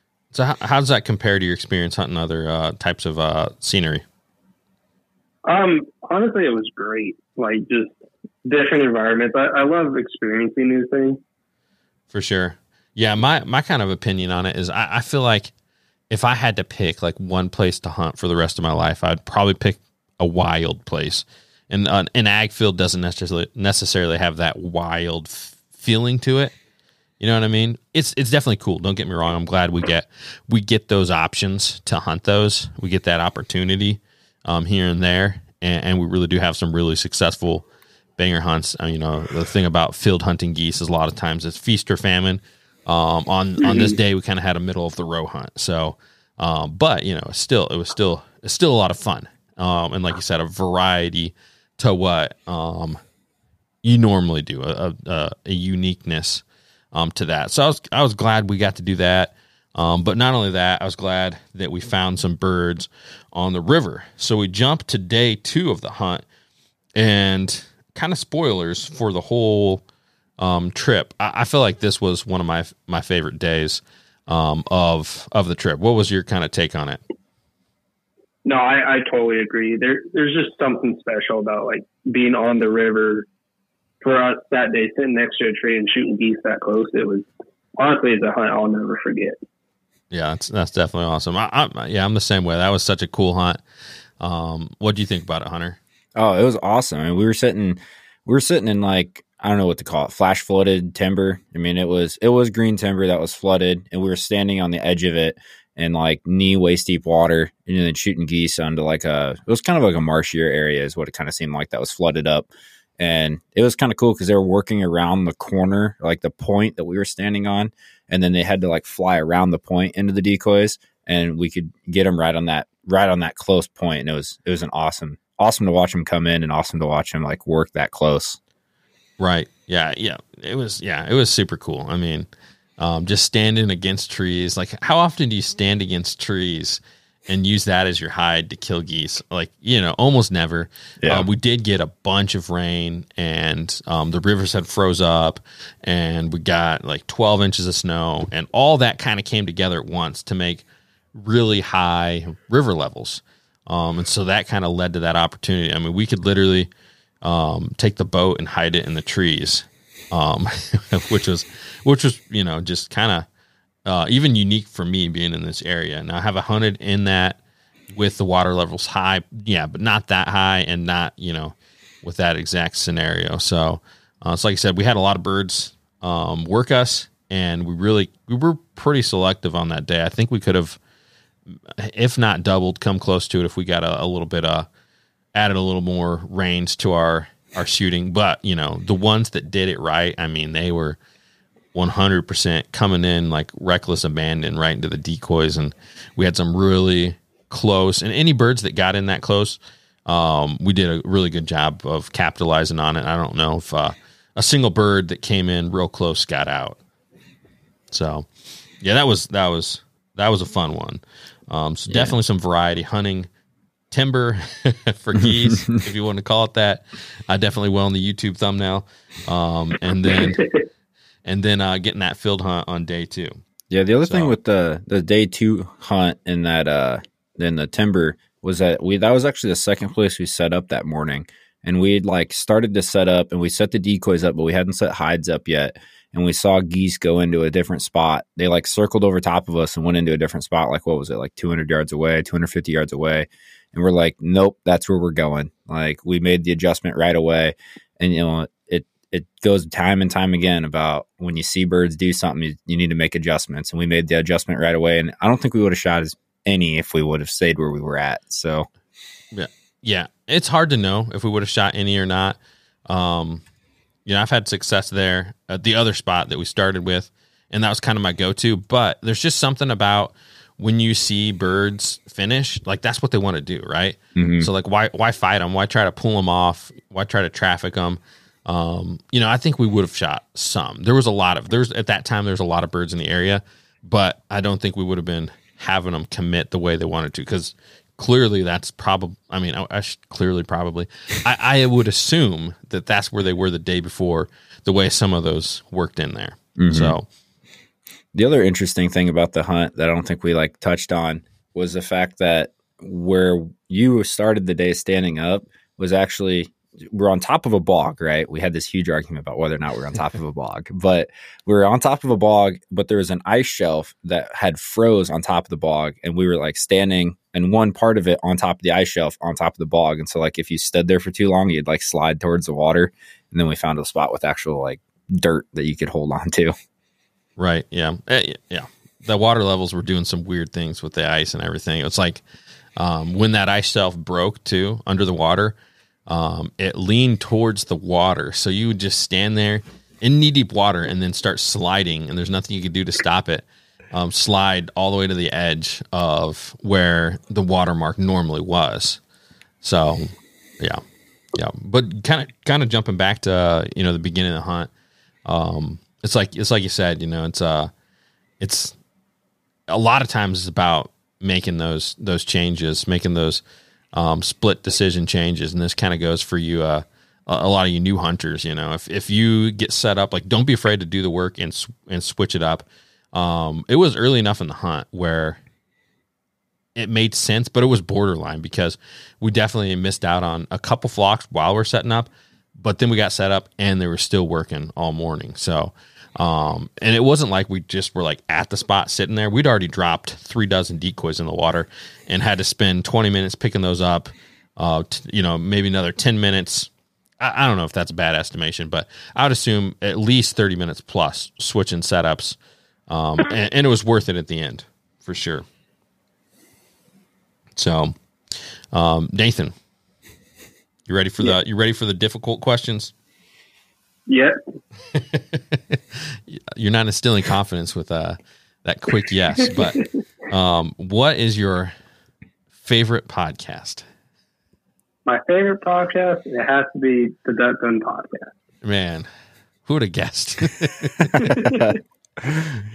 So, how, how does that compare to your experience hunting other uh, types of uh, scenery? Um, honestly, it was great. Like just different environments. I, I love experiencing new things. For sure. Yeah, my my kind of opinion on it is I, I feel like if I had to pick like one place to hunt for the rest of my life, I'd probably pick a wild place. And uh, an ag field doesn't necessarily necessarily have that wild f- feeling to it. You know what I mean? It's it's definitely cool. Don't get me wrong. I'm glad we get we get those options to hunt those. We get that opportunity um, here and there, and, and we really do have some really successful banger hunts. Uh, you know, the thing about field hunting geese is a lot of times it's feast or famine. Um, on on this day, we kind of had a middle of the row hunt. So, um, but you know, still it was still it's still a lot of fun. Um, and like you said, a variety to what um you normally do, a a, a uniqueness um to that. So I was I was glad we got to do that. Um, but not only that, I was glad that we found some birds on the river. So we jumped to day two of the hunt, and kind of spoilers for the whole um, trip. I, I, feel like this was one of my my favorite days um, of of the trip. What was your kind of take on it? No, I, I totally agree. There, there's just something special about like being on the river for us that day, sitting next to a tree and shooting geese that close. It was honestly, it's a hunt I'll never forget. Yeah, that's, that's definitely awesome. I, I, yeah, I'm the same way. That was such a cool hunt. Um, what do you think about it, Hunter? Oh, it was awesome. I mean, we were sitting, we were sitting in like I don't know what to call it, flash flooded timber. I mean, it was it was green timber that was flooded, and we were standing on the edge of it in like knee waist deep water, and then shooting geese onto like a it was kind of like a marshier area, is what it kind of seemed like that was flooded up, and it was kind of cool because they were working around the corner, like the point that we were standing on, and then they had to like fly around the point into the decoys, and we could get them right on that right on that close point, and it was it was an awesome awesome to watch them come in, and awesome to watch them like work that close. Right. Yeah. Yeah. It was. Yeah. It was super cool. I mean, um, just standing against trees. Like, how often do you stand against trees and use that as your hide to kill geese? Like, you know, almost never. Yeah. Uh, we did get a bunch of rain, and um, the rivers had froze up, and we got like twelve inches of snow, and all that kind of came together at once to make really high river levels. Um, and so that kind of led to that opportunity. I mean, we could literally um, take the boat and hide it in the trees, um, which was which was you know just kind of uh, even unique for me being in this area. Now I have a hunted in that with the water levels high, yeah, but not that high and not you know with that exact scenario. So uh, it's like I said, we had a lot of birds um, work us, and we really we were pretty selective on that day. I think we could have, if not doubled, come close to it if we got a, a little bit of added a little more range to our our shooting. But you know, the ones that did it right, I mean, they were 100% coming in like reckless abandon right into the decoys, and we had some really close. And any birds that got in that close, um, we did a really good job of capitalizing on it. I don't know if uh, a single bird that came in real close got out. So, yeah, that was that was that was a fun one. Um, so yeah. definitely some variety hunting timber for geese, if you want to call it that. I definitely will in the YouTube thumbnail. Um, and then and then uh, getting that field hunt on day two. Yeah, the other so. thing with the the day two hunt and that uh then the timber was that we that was actually the second place we set up that morning. And we'd like started to set up and we set the decoys up, but we hadn't set hides up yet. And we saw geese go into a different spot. They like circled over top of us and went into a different spot, like what was it, like 200 yards away, 250 yards away and we're like, nope, that's where we're going. Like we made the adjustment right away, and you know it it goes time and time again about when you see birds do something, you, you need to make adjustments, and we made the adjustment right away. And I don't think we would have shot as any if we would have stayed where we were at. So yeah, yeah, it's hard to know if we would have shot any or not. Um, you know, I've had success there at the other spot that we started with, and that was kind of my go-to. But there's just something about when you see birds finish, like that's what they want to do, right? Mm-hmm. So like, why why fight them? Why try to pull them off? Why try to traffic them? Um, you know, I think we would have shot some. There was a lot of there's at that time there's a lot of birds in the area, but I don't think we would have been having them commit the way they wanted to because clearly that's probably. I mean, I, I clearly probably I, I, would assume that that's where they were the day before. The way some of those worked in there, mm-hmm. so the other interesting thing about the hunt that I don't think we like touched on was the fact that where you started the day standing up was actually we're on top of a bog, right? We had this huge argument about whether or not we are on top of a bog, but we were on top of a bog, but there was an ice shelf that had froze on top of the bog, and we were like standing and one part of it on top of the ice shelf on top of the bog. And so like if you stood there for too long, you'd like slide towards the water. And then we found a spot with actual like dirt that you could hold on to. Right. Yeah. Eh, yeah. The water levels were doing some weird things with the ice and everything. It's like um, when that ice shelf broke too under the water, um, it leaned towards the water. So you would just stand there in knee deep water and then start sliding, and there's nothing you could do to stop it. Um, slide all the way to the edge of where the watermark normally was. So, yeah, yeah. But kind of, kind of jumping back to you know the beginning of the hunt. Um, it's like it's like you said, you know, it's uh, it's a lot of times it's about making those those changes, making those um, split decision changes, and this kind of goes for you. Uh, a lot of you new hunters, you know, if if you get set up, like don't be afraid to do the work and and switch it up. Um, it was early enough in the hunt where it made sense, but it was borderline because we definitely missed out on a couple flocks while we're setting up. But then we got set up and they were still working all morning. So, um, and it wasn't like we just were like at the spot sitting there. We'd already dropped three dozen decoys in the water and had to spend 20 minutes picking those up. Uh, t- you know, maybe another 10 minutes. I, I don't know if that's a bad estimation, but I would assume at least 30 minutes plus switching setups. Um, and, and it was worth it at the end for sure. So, um, Nathan, you ready for the you ready for the difficult questions? Yeah. You're not instilling confidence with uh, that quick yes, but um, what is your favorite podcast? My favorite podcast, it has to be the Duck Gun podcast. Man, who would have guessed?